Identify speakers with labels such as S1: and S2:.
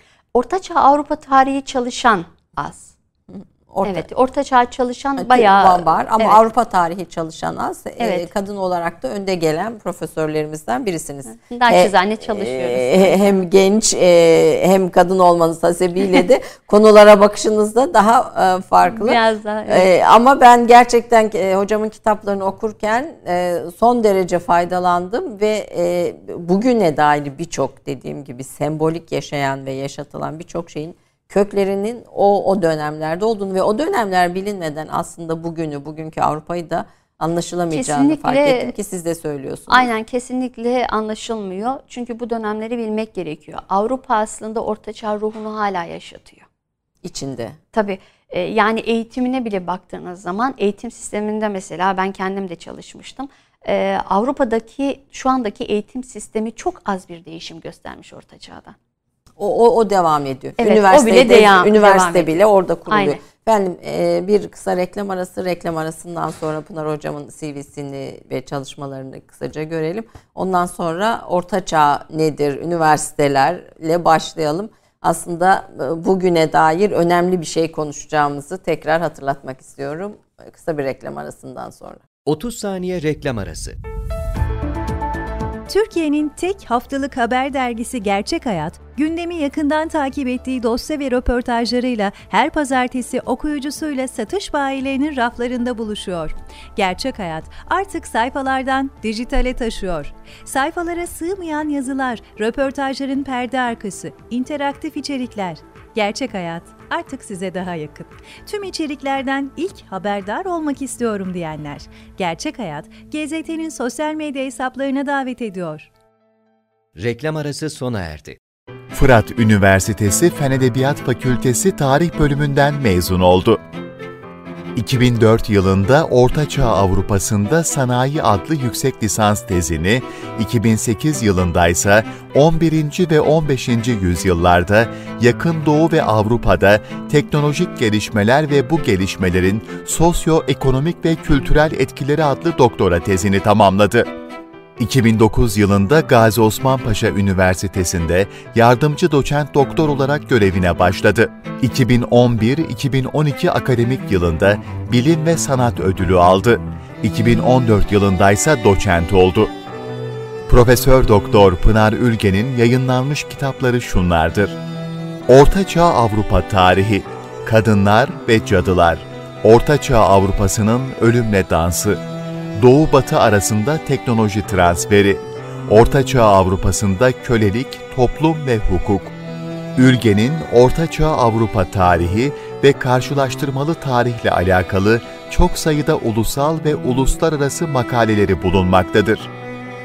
S1: Orta çağ Avrupa tarihi çalışan az. Orta, evet, orta çağ çalışan bayağı
S2: var ama evet. Avrupa tarihi çalışan az. E, evet. E, kadın olarak da önde gelen profesörlerimizden birisiniz.
S1: Naçizane e, çalışıyoruz.
S2: E, hem genç e, hem kadın olmanız hasebiyle de konulara bakışınızda daha e, farklı.
S1: Biraz daha. Evet.
S2: E, ama ben gerçekten e, hocamın kitaplarını okurken e, son derece faydalandım ve e, bugüne dair birçok dediğim gibi sembolik yaşayan ve yaşatılan birçok şeyin köklerinin o o dönemlerde olduğunu ve o dönemler bilinmeden aslında bugünü, bugünkü Avrupa'yı da anlaşılamayacağını kesinlikle, fark ettim ki siz de söylüyorsunuz.
S1: Aynen kesinlikle anlaşılmıyor. Çünkü bu dönemleri bilmek gerekiyor. Avrupa aslında ortaçağ ruhunu hala yaşatıyor.
S2: İçinde.
S1: Tabii. E, yani eğitimine bile baktığınız zaman eğitim sisteminde mesela ben kendim de çalışmıştım. E, Avrupa'daki şu andaki eğitim sistemi çok az bir değişim göstermiş orta çağda.
S2: O, o, o devam ediyor. Evet, üniversite o bile devam, üniversite devam bile orada kuruluyor. Aynen. Efendim e, bir kısa reklam arası, reklam arasından sonra Pınar Hocam'ın CV'sini ve çalışmalarını kısaca görelim. Ondan sonra Orta Çağ nedir, üniversitelerle başlayalım. Aslında e, bugüne dair önemli bir şey konuşacağımızı tekrar hatırlatmak istiyorum. Kısa bir reklam arasından sonra.
S3: 30 saniye reklam arası.
S4: Türkiye'nin tek haftalık haber dergisi Gerçek Hayat, gündemi yakından takip ettiği dosya ve röportajlarıyla her pazartesi okuyucusuyla satış bayilerinin raflarında buluşuyor. Gerçek Hayat artık sayfalardan dijitale taşıyor. Sayfalara sığmayan yazılar, röportajların perde arkası, interaktif içerikler. Gerçek Hayat artık size daha yakın. Tüm içeriklerden ilk haberdar olmak istiyorum diyenler. Gerçek Hayat, GZT'nin sosyal medya hesaplarına davet ediyor.
S3: Reklam arası sona erdi.
S5: Fırat Üniversitesi Fen Edebiyat Fakültesi Tarih Bölümünden mezun oldu. 2004 yılında Orta Çağ Avrupa'sında Sanayi adlı yüksek lisans tezini, 2008 yılında ise 11. ve 15. yüzyıllarda Yakın Doğu ve Avrupa'da teknolojik gelişmeler ve bu gelişmelerin sosyo-ekonomik ve kültürel etkileri adlı doktora tezini tamamladı. 2009 yılında Gazi Osman Paşa Üniversitesi'nde yardımcı doçent doktor olarak görevine başladı. 2011-2012 akademik yılında Bilim ve Sanat Ödülü aldı. 2014 yılında ise doçent oldu. Profesör Doktor Pınar Ülgen'in yayınlanmış kitapları şunlardır. Ortaçağ Avrupa Tarihi, Kadınlar ve Cadılar, Ortaçağ Avrupa'sının Ölümle Dansı, Doğu-Batı arasında teknoloji transferi, Ortaçağ Avrupa'sında kölelik, toplum ve hukuk, Ülge'nin Ortaçağ Avrupa tarihi ve karşılaştırmalı tarihle alakalı çok sayıda ulusal ve uluslararası makaleleri bulunmaktadır.